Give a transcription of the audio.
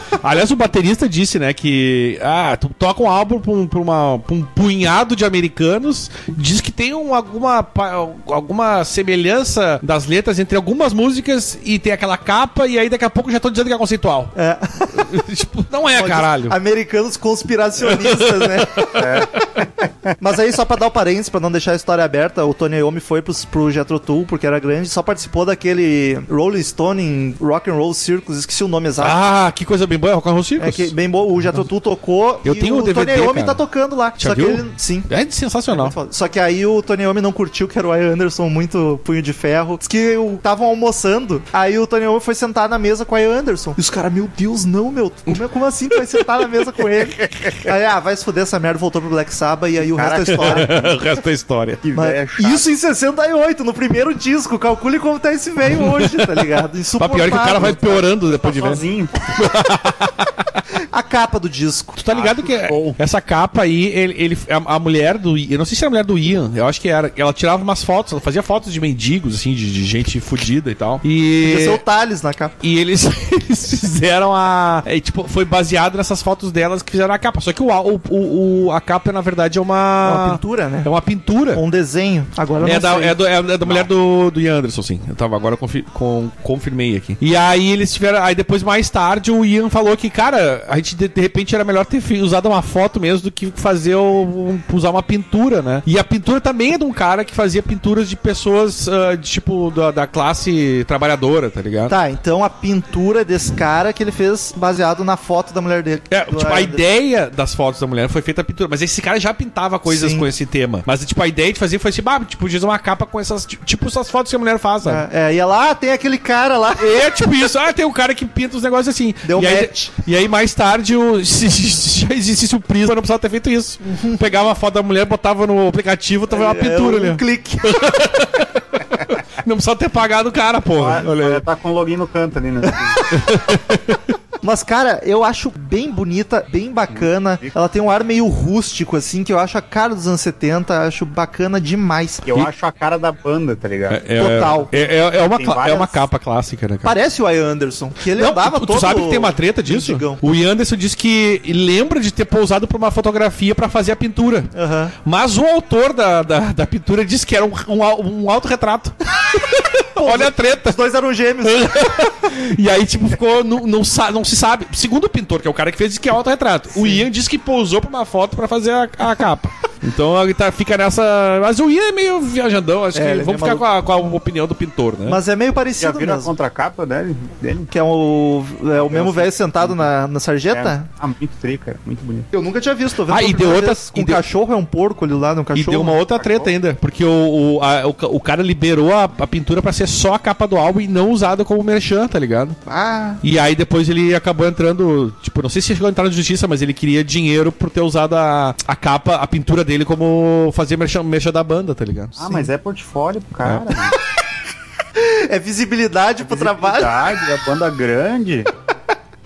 Aliás, o baterista disse, né, que ah, tu toca um álbum pra um, pra uma- pra um punhado de americanos, diz que tem um- alguma, pa- alguma semelhança das letras entre algumas músicas e tem aquela capa, e aí daqui a pouco já tô dizendo que é conceitual. É. tipo, não é, caralho. Americanos conspiracionistas, né? Mas aí, só pra dar o parênteses, pra não deixar a história aberta, o Tony Iommi foi pros, pro Jethro Tull, porque era grande, só participou daquele Rolling Stone em Rock and Roll Circus, esqueci o nome exato. Ah, que coisa bem boa, é Rock and Roll Circus. É que bem bom, o Jethro Tull tocou Eu e tenho um o o DVD, Tony Iommi cara. tá tocando lá. Já só viu? que ele, sim. É sensacional. Só que aí o Tony Iommi não curtiu que era o Ian Anderson muito punho de ferro. Diz que estavam almoçando, aí o Tony Iommi foi sentar na mesa com o Ian Anderson. E os caras, meu Deus, não, meu. Como, é- como assim tu vai sentar na mesa com ele? Aí, ah, vai se fuder essa merda, voltou pro Black Sabbath e aí o resto é história. o resto da história. que Mas véia chata. isso em 68, no primeiro disco. Calcule como tá esse velho hoje, tá ligado? Mas Insuportável. tá pior é que o cara vai piorando depois de ver. sozinho. A capa do disco. Tu tá ligado que bom. essa capa aí, ele, ele- a, a mulher do. Eu não sei se era a mulher do Ian, eu acho que era. Ela tirava umas fotos, ela fazia fotos de mendigos, assim, de, de gente fodida e tal. Podia ser o E. Thales na capa. E eles, eles fizeram a. é, tipo, foi baseado nessas fotos delas que fizeram a capa. Só que o, a- o, o- a capa, na verdade, é É uma uma. pintura, né? É uma pintura. Ou um desenho. Agora eu É não da, sei. é do- é da mulher do, do Ian Anderson, sim. Eu tava agora confi- com- confirmei aqui. E aí eles tiveram. Aí depois, mais tarde, o Ian falou que, cara, a gente de, de repente era melhor ter fi- usado uma foto mesmo do que fazer o- um- usar uma pintura, né? E a pintura também é de um cara que fazia pinturas de pessoas, ah, de, tipo, da, da classe trabalhadora, tá ligado? Tá, então a pintura desse cara que ele fez baseado na foto da mulher dele. É, Do tipo, a Ian Anderson. ideia das fotos da mulher foi feita a pintura. Mas esse cara já pintava coisas Sim. com esse tema. Mas, tipo, a ideia de fazer foi assim, ah, tipo, podia fazer uma capa com essas. Tipo, essas fotos que a mulher faz, sabe? É, é, e ela, ah, tem aquele cara lá. É tipo isso, ah, tem um cara que pinta os negócios assim. Deu e, aí, match. e aí mais tarde, o, se, se- se já existisse o Prisma, não precisava ter feito isso. Pegava a foto da mulher, botava no aplicativo, tava uma pintura é, um ali. clique. Não precisava ter pagado o cara, porra. Olha, olha, tá com o login no canto ali, né? Mas, cara, eu acho bem bonita, bem bacana. Ela tem um ar meio rústico, assim, que eu acho a cara dos anos 70, acho bacana demais. Eu acho a cara da banda, tá ligado? É, é- Total. É, é- é uma, Tem cla- é várias- uma capa clássica, né, cara? Parece o Ian Anderson, que ele Não, andava tu, tu todo... sabe que tem uma treta disso? mendigão. O Ian Anderson disse que lembra de ter pousado pra uma fotografia pra fazer a pintura. Aham. Mas o autor da, da, da pintura disse que era um, um, au- um autorretrato. Olha a treta. Os dois eram gêmeos. E aí, tipo, ficou. Não, não, sa- não se sabe. Segundo o pintor, que é o cara que fez, diz que é autorretrato. O Ian disse que pousou pra uma foto pra fazer a, a capa. Então ele tá, fica nessa. Mas o Ian é meio viajandão, acho É, ele que. é Vamos meio ficar com a, com a opinião do pintor, né? Mas é meio Já parecido viram a mesmo. contracapa dele? dele? Que é o, é o mesmo velho sentado na, na sarjeta? Ah, muito tri, cara. Muito bonito. Eu nunca tinha visto. Tô vendo Ah, pela e deu primeira outra- vez. Com e um deu- cachorro, é um porco ali lá, né? Um E cachorro. deu uma outra treta ainda, porque o, o, a- o, ca- o cara liberou a, a pintura pra ser só a capa do álbum e não usada como merchan, tá ligado? Ah, E aí depois ele acabou entrando, tipo, não sei se chegou a entrar na justiça, mas ele queria dinheiro por ter usado a, a capa, a pintura dele como fazer merchan, merchan da banda, tá ligado? Ah, mas é portfólio pro cara. mano. é visibilidade pro trabalho. Visibilidade, a banda grande.